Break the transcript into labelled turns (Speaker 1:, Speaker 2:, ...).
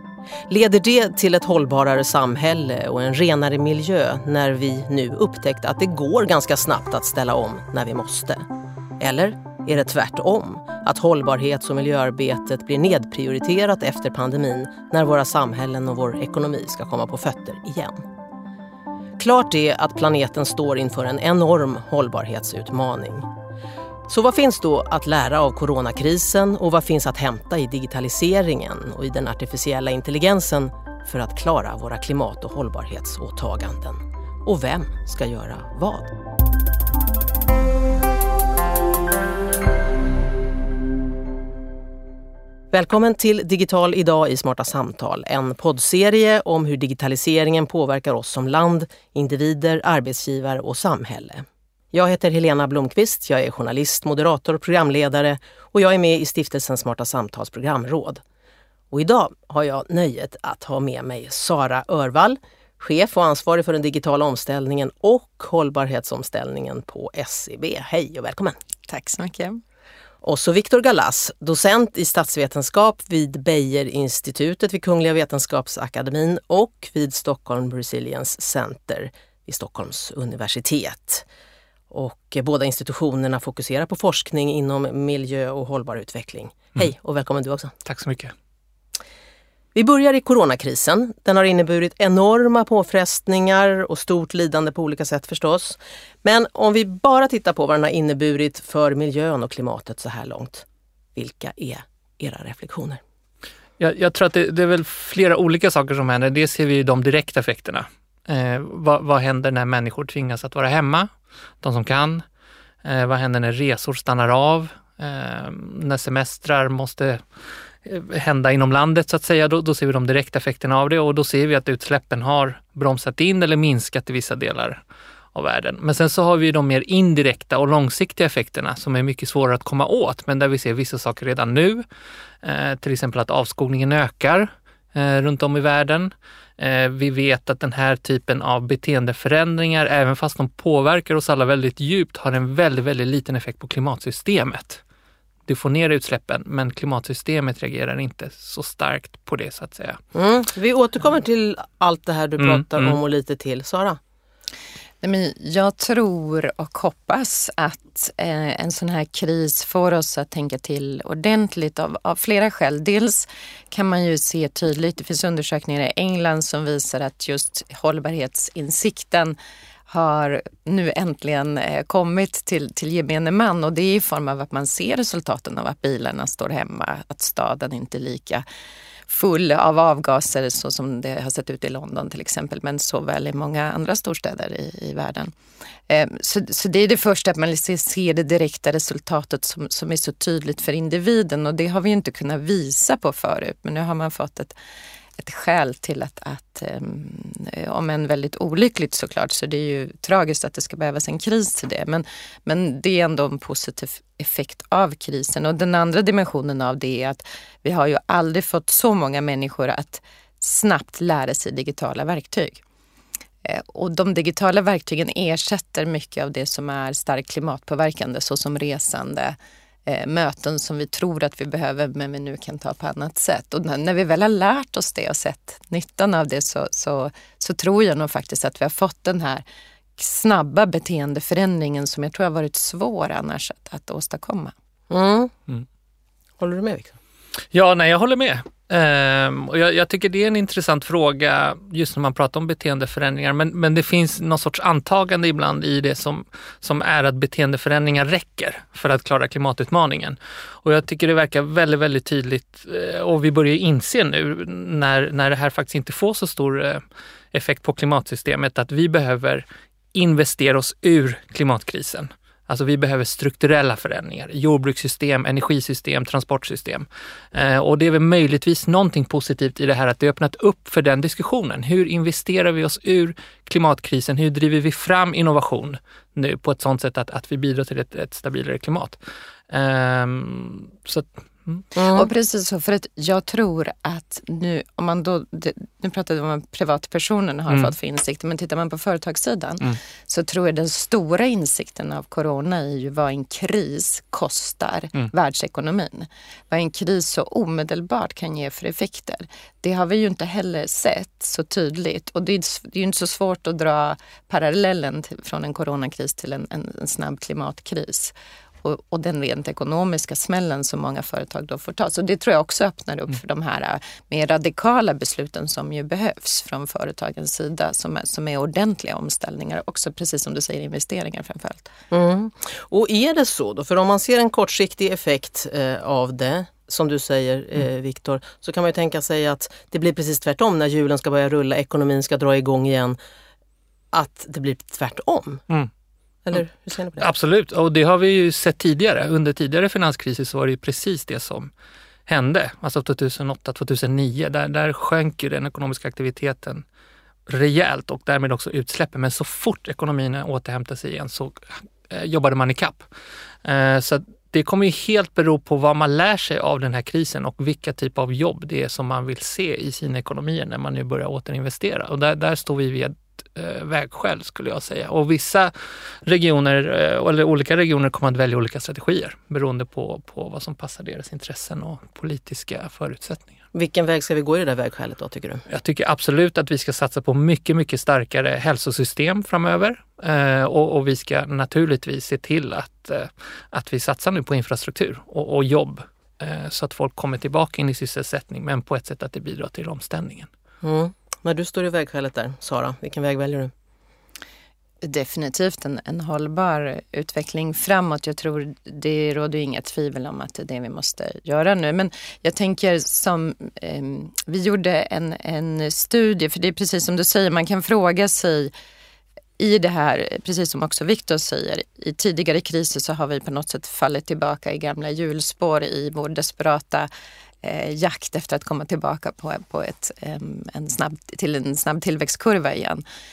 Speaker 1: Leder det till ett hållbarare samhälle och en renare miljö när vi nu upptäckt att det går ganska snabbt att ställa om när vi måste? Eller är det tvärtom, att hållbarhets och miljöarbetet blir nedprioriterat efter pandemin när våra samhällen och vår ekonomi ska komma på fötter igen? Klart är att planeten står inför en enorm hållbarhetsutmaning. Så vad finns då att lära av coronakrisen och vad finns att hämta i digitaliseringen och i den artificiella intelligensen för att klara våra klimat och hållbarhetsåtaganden? Och vem ska göra vad? Välkommen till Digital idag i Smarta samtal, en poddserie om hur digitaliseringen påverkar oss som land, individer, arbetsgivare och samhälle. Jag heter Helena Blomqvist, jag är journalist, moderator och programledare och jag är med i stiftelsen Smarta samtals programråd. Och idag har jag nöjet att ha med mig Sara Örvall, chef och ansvarig för den digitala omställningen och hållbarhetsomställningen på SEB. Hej och välkommen!
Speaker 2: Tack så mycket!
Speaker 1: Och så Viktor Galas, docent i statsvetenskap vid Beijerinstitutet vid Kungliga Vetenskapsakademin och vid Stockholm Resilience Center vid Stockholms universitet. Och båda institutionerna fokuserar på forskning inom miljö och hållbar utveckling. Mm. Hej och välkommen du också.
Speaker 3: Tack så mycket.
Speaker 1: Vi börjar i coronakrisen. Den har inneburit enorma påfrestningar och stort lidande på olika sätt förstås. Men om vi bara tittar på vad den har inneburit för miljön och klimatet så här långt. Vilka är era reflektioner?
Speaker 3: Jag, jag tror att det, det, är väl flera olika saker som händer. Dels ser vi de direkta effekterna. Eh, vad, vad händer när människor tvingas att vara hemma? De som kan. Eh, vad händer när resor stannar av? Eh, när semestrar måste Eh, hända inom landet så att säga, då, då, ser vi de direkta effekterna av det och då ser vi att utsläppen har bromsat in eller minskat i vissa delar av världen. Men sen så har vi de mer indirekta och långsiktiga effekterna som är mycket svårare att komma åt, men där vi ser vissa saker redan nu. Eh, till exempel att avskogningen ökar eh, runt om i världen. Eh, vi vet att den här typen av beteendeförändringar, även fast de påverkar oss alla väldigt djupt, har en väldigt, väldigt liten effekt på klimatsystemet du får ner utsläppen men klimatsystemet reagerar inte så starkt på det så att säga.
Speaker 1: Mm. Vi återkommer till allt det här du mm, pratar mm. om och lite till. Sara?
Speaker 2: Nej, men jag tror och hoppas att eh, en sån här kris får oss att tänka till ordentligt av, av, flera skäl. Dels kan man ju se tydligt, det finns undersökningar i England som visar att just hållbarhetsinsikten har nu äntligen eh, kommit till, till gemene man och det är i form av att man ser resultaten av att bilarna står hemma, att staden inte är lika full av avgaser så som det har sett ut i London till exempel, men såväl i många andra storstäder i, i världen. Eh, så, så det är det första, att man ser det direkta resultatet som, som är så tydligt för individen och det har vi inte kunnat visa på förut, men nu har man fått ett ett skäl till att, att um, om än väldigt olyckligt såklart, så det är ju tragiskt att det ska behövas en kris till det. Men, men det är ändå en positiv effekt av krisen. Och den andra dimensionen av det är att vi har ju aldrig fått så många människor att snabbt lära sig digitala verktyg. Eh, och de digitala verktygen ersätter mycket av det som är starkt klimatpåverkande såsom resande, eh, möten som vi tror att vi behöver men vi nu kan ta på annat sätt. Och när, när vi väl har lärt oss det och sett nyttan av det så, så, så tror jag nog faktiskt att vi har fått den här snabba beteendeförändringen som jag tror har varit svår annars att, att åstadkomma.
Speaker 1: Mm. Mm. Håller du med Victor?
Speaker 3: Ja, nej, jag håller med. Um, och jag, jag, tycker det är en intressant fråga just när man pratar om beteendeförändringar. Men, men det finns någon sorts antagande ibland i det som, som är att beteendeförändringar räcker för att klara klimatutmaningen. Och jag tycker det verkar väldigt, väldigt tydligt eh, och vi börjar inse nu när, när det här faktiskt inte får så stor eh, effekt på klimatsystemet att vi behöver investera oss ur klimatkrisen. Alltså vi behöver strukturella förändringar, jordbrukssystem, energisystem, transportsystem. Eh, och det är väl möjligtvis någonting positivt i det här att det öppnat upp för den diskussionen. Hur investerar vi oss ur klimatkrisen? Hur driver vi fram innovation nu på ett sådant sätt att, att vi bidrar till ett, ett stabilare klimat? Eh, så
Speaker 2: Mm. Och precis så, för att jag tror att nu, om man då, nu pratar vi om vad privatpersonen har mm. fått för insikter, men tittar man på företagssidan mm. så tror jag den stora insikten av corona är ju vad en kris kostar mm. världsekonomin. Vad en kris så omedelbart kan ge för effekter. Det har vi ju inte heller sett så tydligt och det är, det är ju inte så svårt att dra parallellen till, från en coronakris till en, en, en snabb klimatkris och, och, den rent ekonomiska smällen som många företag då får ta. Så det tror jag också öppnar upp mm. för de här äh, mer radikala besluten som ju behövs från företagens sida som är, som är ordentliga omställningar. Också precis som du säger investeringar framförallt.
Speaker 1: Mm. Och är det så då, för om man ser en kortsiktig effekt eh, av det som du säger eh, mm. Viktor, så kan man ju tänka sig att det blir precis tvärtom när hjulen ska börja rulla, ekonomin ska dra igång igen. Att det blir tvärtom. Mm. Eller hur ser ni på det?
Speaker 3: Absolut, och det har vi ju sett tidigare. Under tidigare finanskriser så var det ju precis det som hände. Alltså 2008, 2009, där, där sjönk ju den ekonomiska aktiviteten rejält och därmed också utsläppen. Men så fort ekonomin återhämtade sig igen så eh, jobbade man ikapp. Eh, så det kommer ju helt bero på vad man lär sig av den här krisen och vilka typ av jobb det är som man vill se i sina ekonomier när man nu börjar återinvestera. Och där, där står vi vid eh, vägskäl skulle jag säga. Och vissa regioner, eh, eller olika regioner kommer att välja olika strategier beroende på, på vad som passar deras intressen och politiska förutsättningar.
Speaker 1: Vilken väg ska vi gå i det där vägskälet då tycker du?
Speaker 3: Jag tycker absolut att vi ska satsa på mycket, mycket starkare hälsosystem framöver. Eh, och, och, vi ska naturligtvis se till att, eh, att vi satsar nu på infrastruktur och, och jobb eh, så att folk kommer tillbaka in i sysselsättning men på ett sätt att det bidrar till omställningen.
Speaker 1: Mm. När du står i vägskälet där, Sara, vilken väg väljer du?
Speaker 2: Definitivt en, en hållbar utveckling framåt. Jag tror det råder inga tvivel om att det är det vi måste göra nu. Men jag tänker som eh, vi gjorde en, en studie, för det är precis som du säger, man kan fråga sig i det här, precis som också Viktor säger, i tidigare kriser så har vi på något sätt fallit tillbaka i gamla hjulspår i vår desperata eh, jakt efter att komma tillbaka på, på ett, eh, en snabb, till en snabb tillväxtkurva igen.